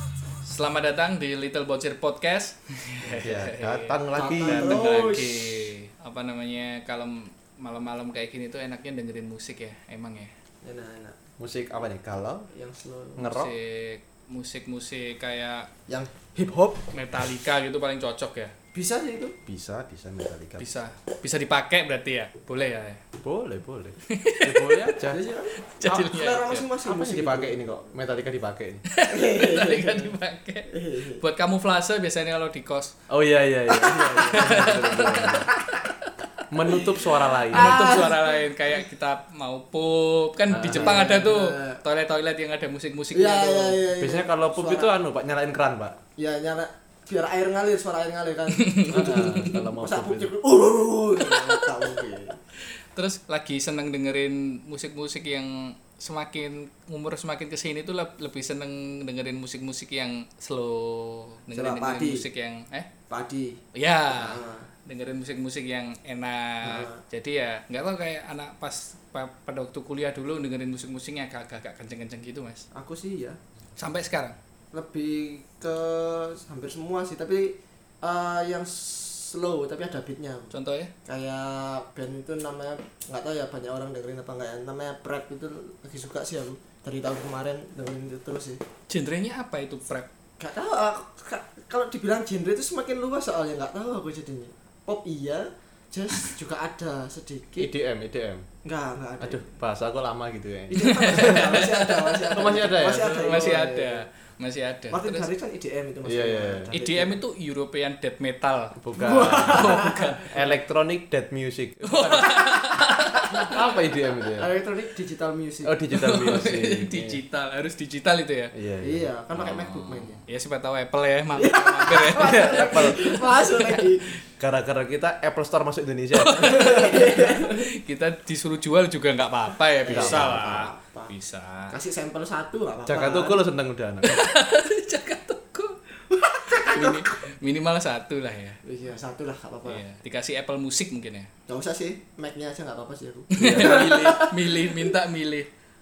Selamat datang di Little Bocir Podcast. Ya, datang lagi. Iya. Datang Oh, lagi. Apa namanya? Kalau malam-malam kayak gini tuh enaknya dengerin musik ya, emang ya. enak-enak Musik apa nih? Kalau yang slow ngerok Musik musik-musik kayak yang hip hop Metallica gitu paling cocok ya. bisa sih itu bisa bisa Metallica. Bisa bisa dipakai berarti ya. Boleh Oh, ya. Boleh, boleh. Ya, boleh aja. Ada sih kan Jadi Ah, lihat selera ya. masing-masing Apa musik sih dipakai ini kok? Metallica dipakai ini. Metallica dipakai. Iya, Buat kamuflase biasanya kalau di kos. Oh iya iya iya. Menutup suara lain. Ah. menutup suara lain kayak kita mau pup kan di Jepang ada tuh toilet-toilet yang ada musik-musiknya iya tuh. iya iya Biasanya kalau pup itu anu, Pak, nyalain keran, Pak. ya nyara biar air ngalir suara air ngalir kan Kalau mau masa pup pucuk itu. uh, uh, uh, uh, tak mungkin Terus lagi seneng dengerin musik-musik yang semakin umur semakin kesini tuh leb- lebih seneng dengerin musik-musik yang slow, dengerin, Selapati. dengerin musik yang eh padi ya Ah. dengerin musik-musik yang enak. Jadi ya nggak tahu kayak anak pas pa- pada waktu kuliah dulu dengerin musik-musiknya agak-agak kenceng-kenceng gitu mas. aku sih ya Sampai sekarang. lebih ke hampir semua sih tapi eh, yang slow tapi ada beatnya Contohnya? kayak band itu namanya nggak tahu ya banyak orang dengerin apa enggak ya namanya Prep itu lagi suka sih aku dari tahun kemarin dengerin itu terus sih Genrenya apa itu prep? Gak tahu aku, ka- kalau dibilang genre itu semakin luas soalnya nggak tahu aku jadinya. Pop iya, jazz juga ada sedikit. IDM, IDM. Enggak, enggak ada. Aduh, bahasa aku lama gitu ya. IDM kan masih ada, masih ada. Oh, masih ada ya? Masih ada. Masih iya. ada, masih ada. Martin Terus Garrix kan IDM itu masih Iya, ada. iya, iya. Ada. EDM itu European Death Metal. Bukan. Electronic Dead Music. Bukan. Apa IDM itu ya? Electronic digital music. Oh, digital music. digital, harus digital itu ya. Iya, iya. Iya, kan pakai MacBook mainnya. Ya siapa tahu Apple ya, mampir, mampir ya. Iya. Masuk lagi. Gara-gara kita Apple Store masuk Indonesia. Kita disuruh jual juga nggak apa-apa ya, bisa nggak lah. apa-apa. Bisa. Kasih sampel satu enggak apa-apa. Jakarta tuh lo seneng udah anak. Jaga toko. Mini- minimal satu lah ya. Iya, satu lah enggak apa-apa. Iya. Dikasih Apple Music mungkin ya. Enggak usah sih, Mac-nya aja enggak apa-apa sih aku. milih, milih, minta milih.